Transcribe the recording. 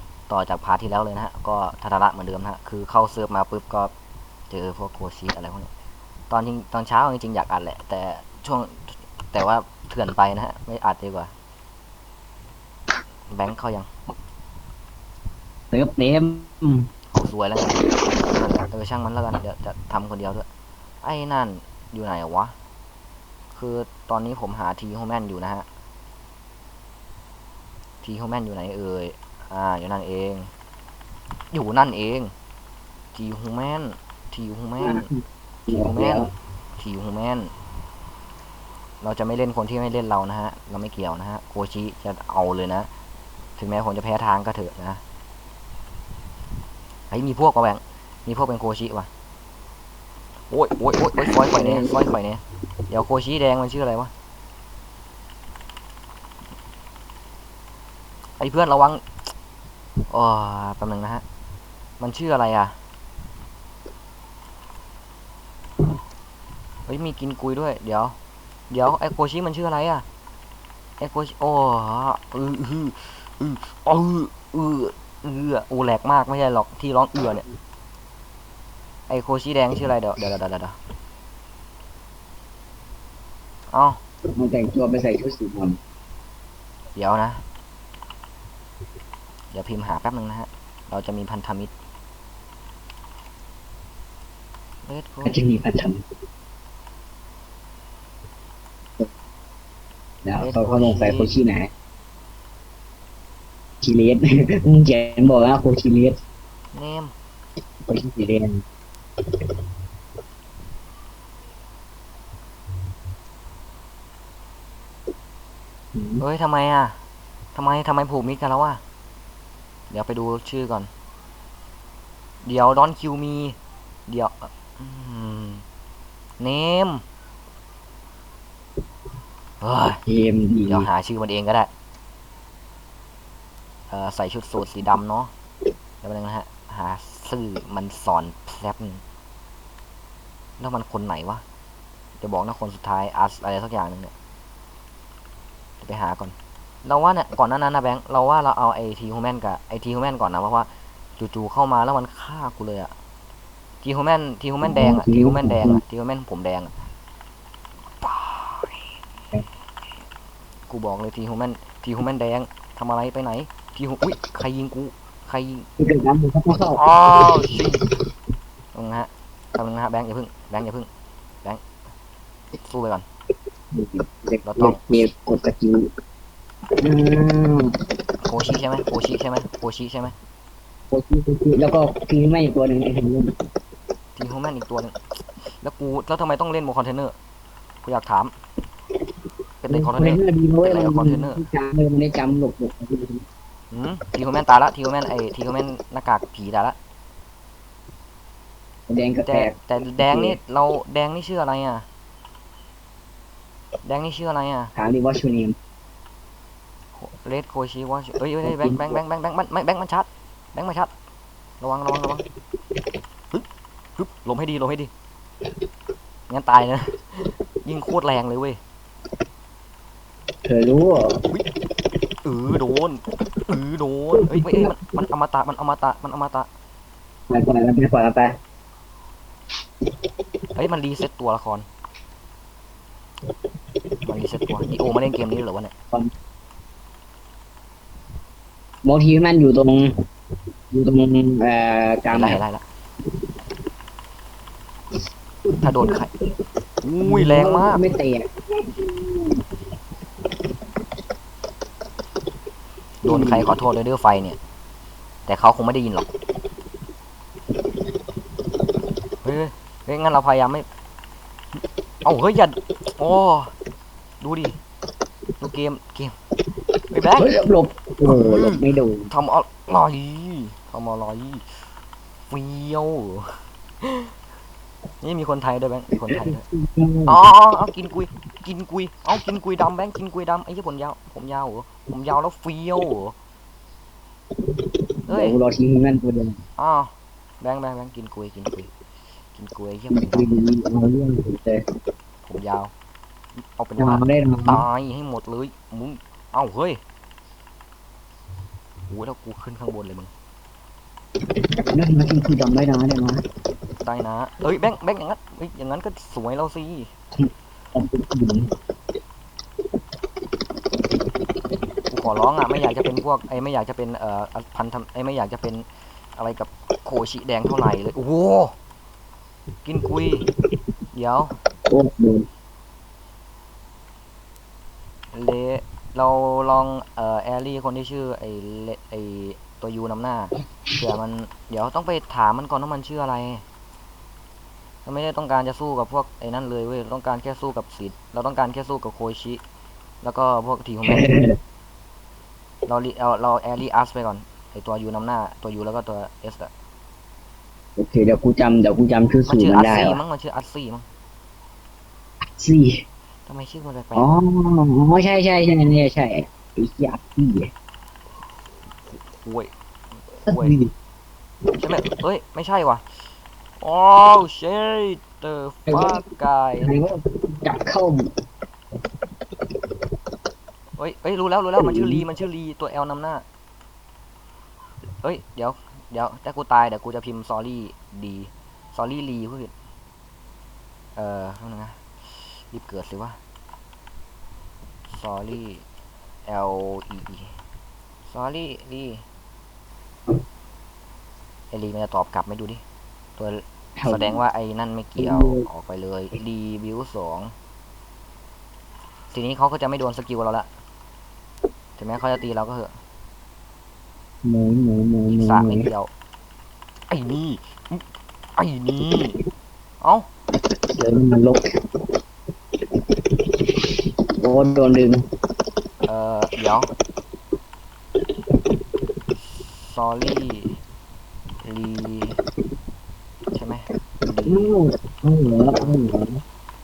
ต่อจากพาร์ทที่แล้วเลยนะฮะก็ทัทาระเหมือนเดิมนะฮะคือเข้าเซิร์ฟมาปุ๊บก็เจอพวกโคชีอะไรพวกนี้ตอนจริงตอนเช้าจริงๆอยากอัดแหละ แต่ช่วงแต่ว่าเถื่อนไปนะฮะไม่อัดดีกว่า แบงค์เข้ายังเติมเต็มเอาสวยแล้วกันเออช่างมันแล้วกันเดี๋ยวจะทำคนเดียวด้วยไอ้นั่นอยู่ไหนวะ คือตอนนี้ผมหาทีโฮแมนอยู่นะฮะทีโฮแมนอยู่ไหนเอ่ย อ่า อยู่นั่นเอง อยู่นั่นเองทีโฮแมนทีโฮแมนทีโฮแมนทีโฮแมนเราจะไม่เล่นคนที่ไม่เล่นเรานะฮะ เราไม่เกี่ยวนะฮะ โคชิจะเอาเลยนะ ถึงแม้ผมจะแพ้ทางก็เถอะนะไอ้ยมีพวกวะแบงมีพวกเป็นโคชิว่ะ โอ้ยโอ้ยโอ้ยโอ้ยซอยข่อยเนี่ยซอยข่อยเนี่ยเดี๋ยวโคชิแดงมันชื่ออะไรวะไอ้เพื่อนระวังอ๋อแป๊บนึงนะฮะ มันชื่ออะไรอะ เฮ้ยมีกินกุยด้วย เดี๋ยว เดี๋ยวไอ้โคชิมันชื่ออะไรอะ ไอ้โคชิโอ้อืออืออืออืออืออืออูแหลกมากไม่ใช่หรอกที่ร้องเอือเนี่ย ไอ้โคชิแดงชื่ออะไรเดี๋ยวเดี๋ยวเดี๋ยวเดี๋ยวเดี๋ยวเอ้ามันแต่งตัวไปใส่ชุดสีดเดี๋ยวนะ เดี๋ยวพิมพ์หาแป๊บนึงนะฮะ เราจะมีพันธมิตรเลดโคำก็จะมีพันธมิตรแล้วเขาเขาลงใส่โคชิไหนชิเลสมึงเขียนบอกว่าโคชิเลสเนมโคชิสีแดงอืม เฮ้ยทำไมอะทำไมทำไมผูกมิตรกันแล้วอะ เดี๋ยวไปดูชื่อก่อน เดี๋ยวดอนคิวมี เดี๋ยวเนมเฮ้ยเกมดีเดี๋ยวหาชื่อมันเองก็ได้ เออใส่ชุดสูทสีดำเนาะเดี๋ยวแป๊บนึงนะฮะ หา ชื่อมันสอนแป๊บนึงแล้วมันคนไหนวะจะบอกนะคนสุดท้ายอาร์อะไรสักอย่างหนึ่งเนี่ยเดี๋ยวไปหาก่อน เราว่าเนี่ยก่อนหน้านั้นนะแบงค์เราว่าเราเอาไอทีฮูแมนกับไอทีฮูแมนก่อนนะเพราะว่าจู่ๆเข้ามาแล้วมันฆ่ากูเลยอะทีฮูแมนทีฮูแมนแดงอะทีฮูแมนแดงอะทีฮูแมนผมแดงอะกูบอกเลยทีฮูแมนทีฮูแมนแดงทำอะไรไปไหนทีฮูอุ้ยใครยิงกู ใครยิงที่เป็นน้ำมันเข้าเข้าอ้าวชิตรงนะฮะตรงนะฮะแบงค์อย่าพึ่งแบงค์อย่าพึ่งแบงค์สู้ไปก่อน เด็กเด็กมีกดสกิลอืมโคชิใช่ไหมโคชิใช่ไหมโคชิใช่ไหมโคชิโคชิแล้วก็ทีไม่อีกตัวหนึ่งไอ้เห็นเล่นทีมฮูแมนอีกตัวหนึงแล้วกูแล้วทำไมต้องเล่นโมคอนเทนเนอร์กูอยากถาม เป็นเด็กคอนเทนเนอร์ ดีด้วยเป็นอะไรกับมัน container จำเลยมันได้จำหลบหลบหืม ทีมฮูแมนตายละทีมฮูแมนไอทีมฮูแมนหน้ากากผีตายละแดงก็แตแต่กแต่แดงนี่เราแดงนี่ชื่ออะไรอะ แดงนี่ชื่ออะไรอะ ถามดีว่าชูนิมเลดโคชิวะเอ้ยเอ้ยแบงค์แบงค์แบงค์แบงค์แบงค์มันแบงค์มันชัดแบงค์มันชัดระวังระวังระวังฮึบฮึบหลมให้ดีหลมให้ดีงั้นตายนะ ยิงโคตรแรงเลยเว้ยเธอรู้เหรอ เออโดนเออโดนเอ้ยเอ้ยเอ้ยมันมันอมตะมันอมตะมันอมตะไปก่อนแล้วไปก่อนแล้วไปเฮ้ยมันรีเซ็ตตัวละครมันรีเซ็ตตัวอีโอมาเล่นเกมนี้เหรอวะเนี่ยบางทีมันอยู่ตรง อยู่ตรงเอ่อกลางไล่แบบไล่ละถ้าโดนใครอุ้ยแรงมากไม่เตะ โดนใครขอโทษเลยเด้อไฟเนี่ย แต่เขาคงไม่ได้ยินหรอกเฮ้ยเฮ้ยงั้นเราพยายามไม่ เอ้าเฮ้ยอย่าโอ้ดูดิดูเกมเกมไอ้ยแบงค์เฮ้ยหลบโอ้โหหลบไม่โดนทำอะไรทำอะไรเฟี้ยวนี่มีคนไทยด้วยแบงค์มีคนไทยด้วยอ๋อเอากินกุย กินกุย เอากินกุยดำแบงค์กินกุยดำไอ้ที่ผมยาว ผมยาวเหรอ ผมยาวแล้วเฟี้ยวเหรอเฮ้ยโอ้รอทีมนั่นตัวเดียวอ๋อแบงค์แบงค์แบงค์กินกุยกินกุยกินกุยไอ้เหี้ยมันผมคุยดีเอาเรื่องเลยผมยาว เอาเป็นจะว่ามาได้ทำตายให้หมดเลยมึงเอ้าเฮ้ยโอ้แล้วกูขึ้นข้างบนเลยมึงนั่นมากินคือดำได้นะได้ไหมได้นะเอ้ยแบงค์แบงค์อย่างนั้นเอ้ยอย่างนั้นก็สวยแล้วสิ ผมเป็นผู้หญิงกูขอร้องอะไม่อยากจะเป็นพวกไอ้ไม่อยากจะเป็นเอ่อพันธไอ้ไม่อยากจะเป็นอะไรกับโคชิแดงเท่าไหร่เลยโอ้โหกินกุยเดี๋ยวเลเราลองเอ่อแอรี่คนที่ชื่อไอ้เลไอ้ตัวยูนำหน้าเผื่อมันเดี๋ยวต้องไปถามมันก่อนว่ามันชื่ออะไร เราไม่ได้ต้องการจะสู้กับพวกไอ้นั่นเลยเว้ยเราต้องการแค่สู้กับสิทธิ์เราต้องการแค่สู้กับโคชิ แล้วก็พวกทีของแมนเราลิเอาเราแอรี่อัสไปก่อนไอ้ตัวยูนำหน้าตัวยูแล้วก็ตัวเอสอะโอเคเดี๋ยวกูจำเดี๋ยวกูจำชื่อมันสูตชื่รอมัอันสได้ซี่วะมั้งมันชื่ออัสซี่มั้งซี่ ทำไมชื่อมันแปลกอ๋อใช่ใช่ใช่เนี่ยใช่ไอ้เหี้ยซี่ๆโว้ย โอ้ย ใช่ไหมเอ้ย ไม่ใช่ว่ะ โอ้เชดเตอร์ฟ้ากายอะไรวะจับเข้าเอ้ยเอ้ยรู้แล้วรู้แล้วมันชื่อลีมันชื่อลีตัว L นำหน้าเอ้ยเดี๋ยวเดี๋ยวถ้ากูตายเดี๋ยวกูจะพิมพ์ sorry ดี sorry ลีพูดผิดเอ่อนั่นนะรีบเกิดสิวะ sorry L E E sorry ลีไอลีมันจะตอบกลับไหม่ดูดิตัว แสดงว่าไอ้นั่นไม่เกี่ยวออกไปเลยดีบิวสองทีนี้เขาก็จะไม่โดนสกิลเราละถึงแม้เขาจะตีเราก็เถอะหมูหมูหมูหมูสาไม่เกี่ยว ไอ้นี่ไอ้นี่เอ้าเดี๋ยวมันลบโอ้โดนดึงเออเดี๋ยว sorry รีใช่ไหม อู้หูเหรออู้เหรอ